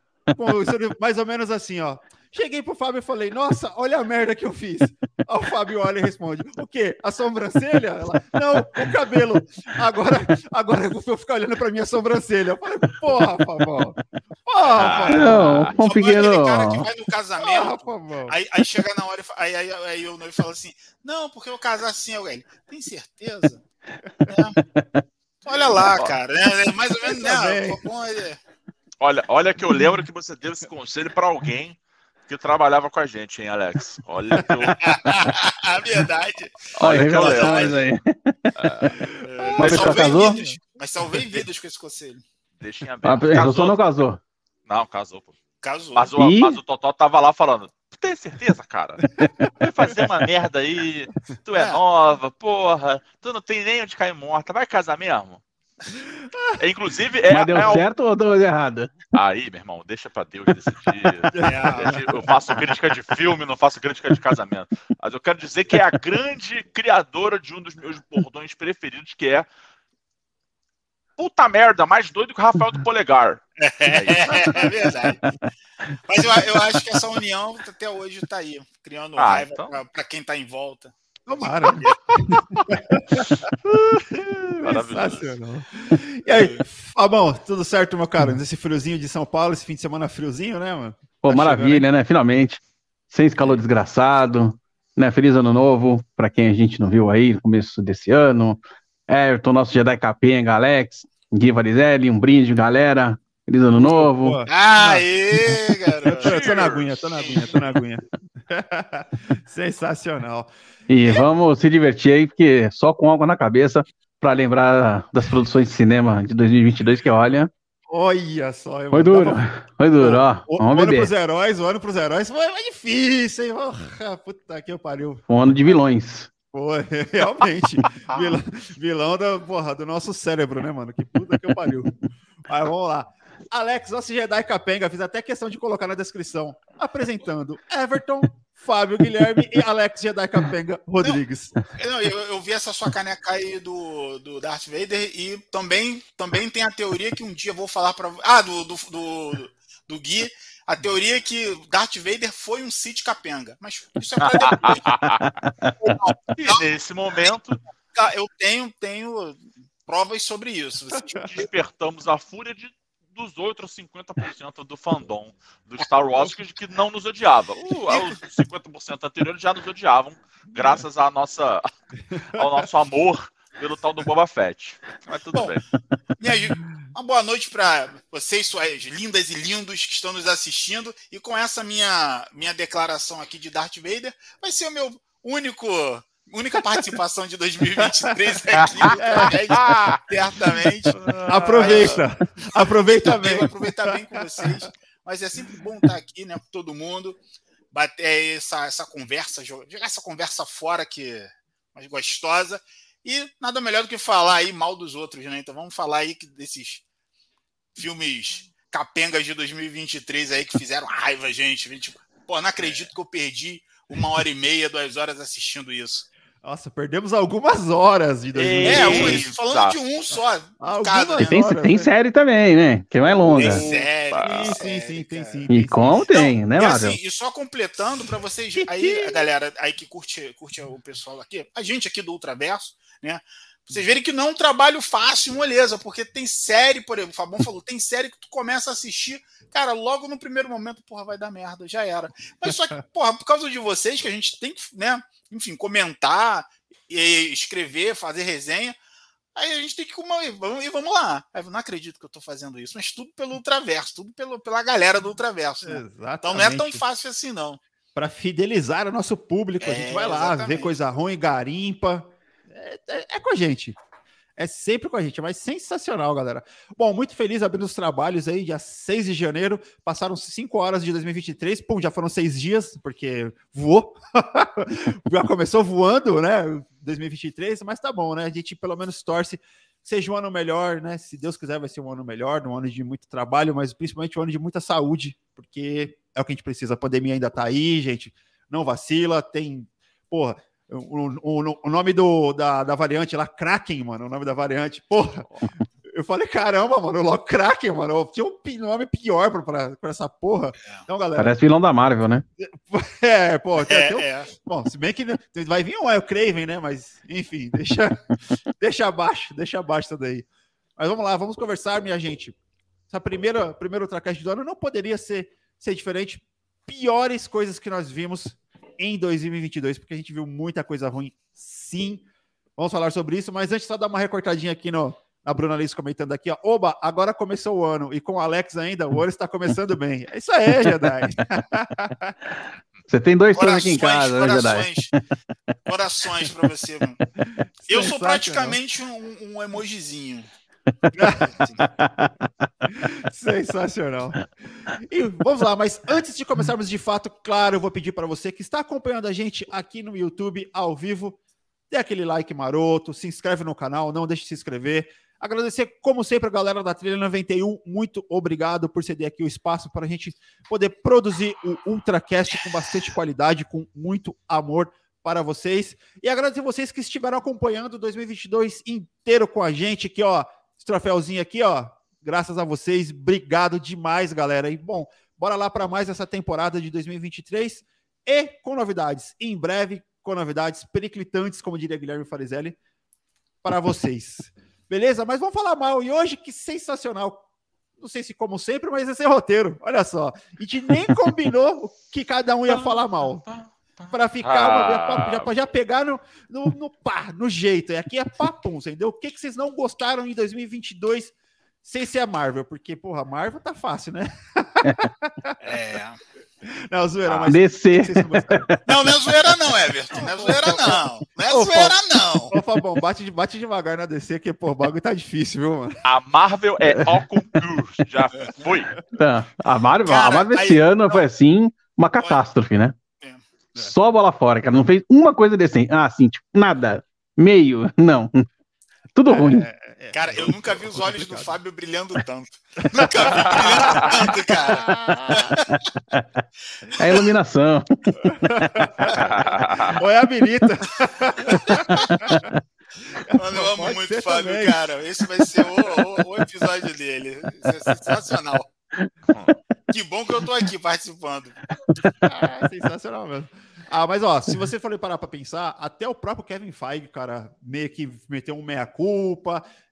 mais ou menos assim, ó. Cheguei pro Fábio e falei, nossa, olha a merda que eu fiz. Aí o Fábio olha e responde, o quê? A sobrancelha? Ela, não, o cabelo. Agora, agora eu vou ficar olhando pra minha sobrancelha. Eu falei, porra, Fabão. Porra, Fabão. Não, um pequeno... cara que vai no casamento, porra, aí, aí chega na hora, aí, aí, aí o noivo fala assim, não, porque eu casar assim. Ele, tem certeza? É. Olha lá, cara. É, é mais ou menos, né? Olha, olha que eu lembro que você deu esse conselho para alguém que trabalhava com a gente, hein, Alex? Olha a verdade. Olha, revelações aí. É, mas pessoa casou? Vidas, mas salvei vidas com esse conselho. Deixa em aberto. A pessoa não casou? Não, casou, pô. Casou. Mas o, e... mas o Totó tava lá falando, tu tem certeza, cara? Vai fazer uma merda aí, tu é, é, nova, porra, tu não tem nem onde cair morta, vai casar mesmo? É, inclusive, é. Mas deu é, certo ou deu errado? Aí, meu irmão, deixa pra Deus decidir. É. eu faço crítica de filme, não faço crítica de casamento. Mas eu quero dizer que é a grande criadora de um dos meus bordões preferidos, que é. Puta merda, mais doido que o Rafael do Polegar. É, é verdade. Mas eu, eu, acho que essa união até hoje tá aí, criando ah, raiva então... pra, pra quem tá em volta. Tomara. Sensacional. E aí, Fabão, tudo certo, meu cara? Nesse friozinho de São Paulo, esse fim de semana friozinho, né, mano? Pô, tá maravilha, chegando, né? Finalmente. Sem esse calor desgraçado. Né? Feliz ano novo para quem a gente não viu aí no começo desse ano. Ayrton, nosso Jedi Capenga, Alex, Gui Varizelli, um brinde, galera. Feliz ano novo. Aê, garoto. Eu tô na aguinha, tô na aguinha, tô na aguinha. Sensacional. E vamos se divertir aí, porque só com água na cabeça para lembrar das produções de cinema de 2022 que olha. Olha só. Foi duro, foi duro, ó. O, vamos o ano pros heróis, o ano pros heróis foi difícil, hein? Porra, puta que pariu. Um ano de vilões. Foi, realmente. vilão, vilão da, porra, do nosso cérebro, né, mano? Que puta que pariu. Mas vamos lá. Alex, nosso Jedi Capenga, fiz até questão de colocar na descrição. Apresentando Everton, Fábio Guilherme e Alex Jedi Capenga Rodrigues. Não, não eu, eu, vi essa sua caneca aí do, do Darth Vader e também, também tem a teoria que um dia eu vou falar para. Ah, do, do, do, do Gui. a teoria é que Darth Vader foi um Sith capenga. Mas isso é pra depois. nesse momento. Eu tenho, tenho provas sobre isso. Despertamos a fúria de, dos outros 50% do fandom do Star Wars que, que não nos odiava. os 50% anteriores já nos odiavam, graças à nossa, ao nosso amor pelo tal do Boba Fett. Mas tudo Bom, bem. Minha, uma boa noite para vocês, suas lindas e lindos que estão nos assistindo. E com essa minha, minha declaração aqui de Darth Vader, vai ser o meu único única participação de 2023 aqui, certamente. Aproveita. Aproveita bem. Vou aproveitar bem com vocês. Mas é sempre bom estar aqui, né, com todo mundo. Bater essa, essa conversa, jogar essa conversa fora que mais gostosa. E nada melhor do que falar aí mal dos outros, né? Então vamos falar aí desses filmes capengas de 2023 aí que fizeram raiva, gente. Tipo, pô, não acredito que eu perdi uma hora e meia, duas horas assistindo isso. Nossa, perdemos algumas horas de 2023. É, um, falando de um só. Cada, né? tem, tem série também, né? Que é mais longa. Tem série. Sim, sim, sim, tem sim. E como tem, né, Mário? Assim, e só completando para vocês, aí a galera aí que curte, curte o pessoal aqui, a gente aqui do Ultraverso, né? Vocês verem que não é um trabalho fácil, moleza, porque tem série, por exemplo, o Fabão falou, tem série que tu começa a assistir, cara, logo no primeiro momento, porra, vai dar merda, já era. Mas só que, porra, por causa de vocês, que a gente tem que, né, enfim, comentar, e escrever, fazer resenha, aí a gente tem que e vamos lá. Eu não acredito que eu estou fazendo isso, mas tudo pelo Ultraverso, tudo pelo, pela galera do Ultraverso. Né? Então não é tão fácil assim, não. Para fidelizar o nosso público, é, a gente vai lá, exatamente. vê coisa ruim, garimpa. É, é, é, com a gente. É sempre com a gente, mas sensacional, galera. Bom, muito feliz abrindo os trabalhos aí, dia 6 de janeiro. Passaram 5 horas de 2023, pum, já foram 6 dias, porque voou. já começou voando, né? 2023, mas tá bom, né? A gente pelo menos torce seja um ano melhor, né? Se Deus quiser, vai ser um ano melhor, um ano de muito trabalho, mas principalmente um ano de muita saúde, porque é o que a gente precisa. A pandemia ainda tá aí, gente. Não vacila, tem. Porra, o, o, o nome do, da, da variante lá, Kraken, mano, o nome da variante. Porra, eu falei, caramba, mano, logo Kraken, mano. Tinha um nome pior pra, pra, pra, essa porra. Então, galera. Parece vilão da Marvel, né? É, pô. É, um... é. Bom, se bem que vai vir um El Craven, né? Mas, enfim, deixa, deixa abaixo, deixa abaixo isso daí. Mas vamos lá, vamos conversar, minha gente. Essa primeira, primeira Ultracast do ano não poderia ser, ser diferente. Piores coisas que nós vimos em 2022, porque a gente viu muita coisa ruim, sim. Vamos falar sobre isso, mas antes só dar uma recortadinha aqui no a Bruna Alice comentando aqui, ó. Oba, agora começou o ano. E com o Alex ainda, o ano está começando bem. É isso aí, Jedi. Você tem dois corações aqui em casa, corações, né, Jedi? Corações para você, mano. Eu sou praticamente um, um emojizinho. Sensacional. E vamos lá, mas antes de começarmos de fato, claro, eu vou pedir para você que está acompanhando a gente aqui no YouTube ao vivo, dê aquele like maroto, se inscreve no canal, não deixe de se inscrever. Agradecer, como sempre, a galera da Trilha 91. Muito obrigado por ceder aqui o espaço para a gente poder produzir o Ultracast com bastante qualidade, com muito amor para vocês. E agradecer vocês que estiveram acompanhando 2022 inteiro com a gente, que ó, esse troféuzinho aqui, ó, graças a vocês. Obrigado demais, galera. E bom, bora lá para mais essa temporada de 2023 e com novidades. Em breve, com novidades periclitantes, como diria Guilherme Farizelli, para vocês. Beleza? Mas vamos falar mal. E hoje, que sensacional. Não sei se como sempre, mas esse é roteiro. Olha só. A gente nem combinou que cada um ia falar mal para ficar ah. já, já pegar no, no, no pá, no jeito. Aqui é papum, entendeu? O que, que vocês não gostaram em 2022 sem ser a Marvel? Porque, porra, a Marvel tá fácil, né? É. Não, zoeira, mas. DC. Não, não é zoeira, não, Everton. Não é zoeira, não. Não é zoeira, não. Ô, Fabão, bate, bate devagar na DC, que, pô, o bagulho tá difícil, viu, mano? A Marvel é concurso. Já foi. Tá. A Marvel, Cara, a Marvel esse ano foi assim, uma catástrofe, né? Só a bola fora, cara. Não fez uma coisa decente. Ah, assim, tipo, nada. Meio, não. Tudo ruim. É, é, é. cara, eu nunca vi os olhos do Fábio brilhando tanto. nunca vi brilhando tanto, cara. É a iluminação. Ou é a birita. Mano, eu amo muito o Fábio, cara. Esse vai ser o, o, o episódio dele. Isso é sensacional. Que bom que eu tô aqui participando. Ah, sensacional mesmo. Ah, mas ó, se você for parar para pensar, até o próprio Kevin Feige, cara, meio que meteu um meia-culpa,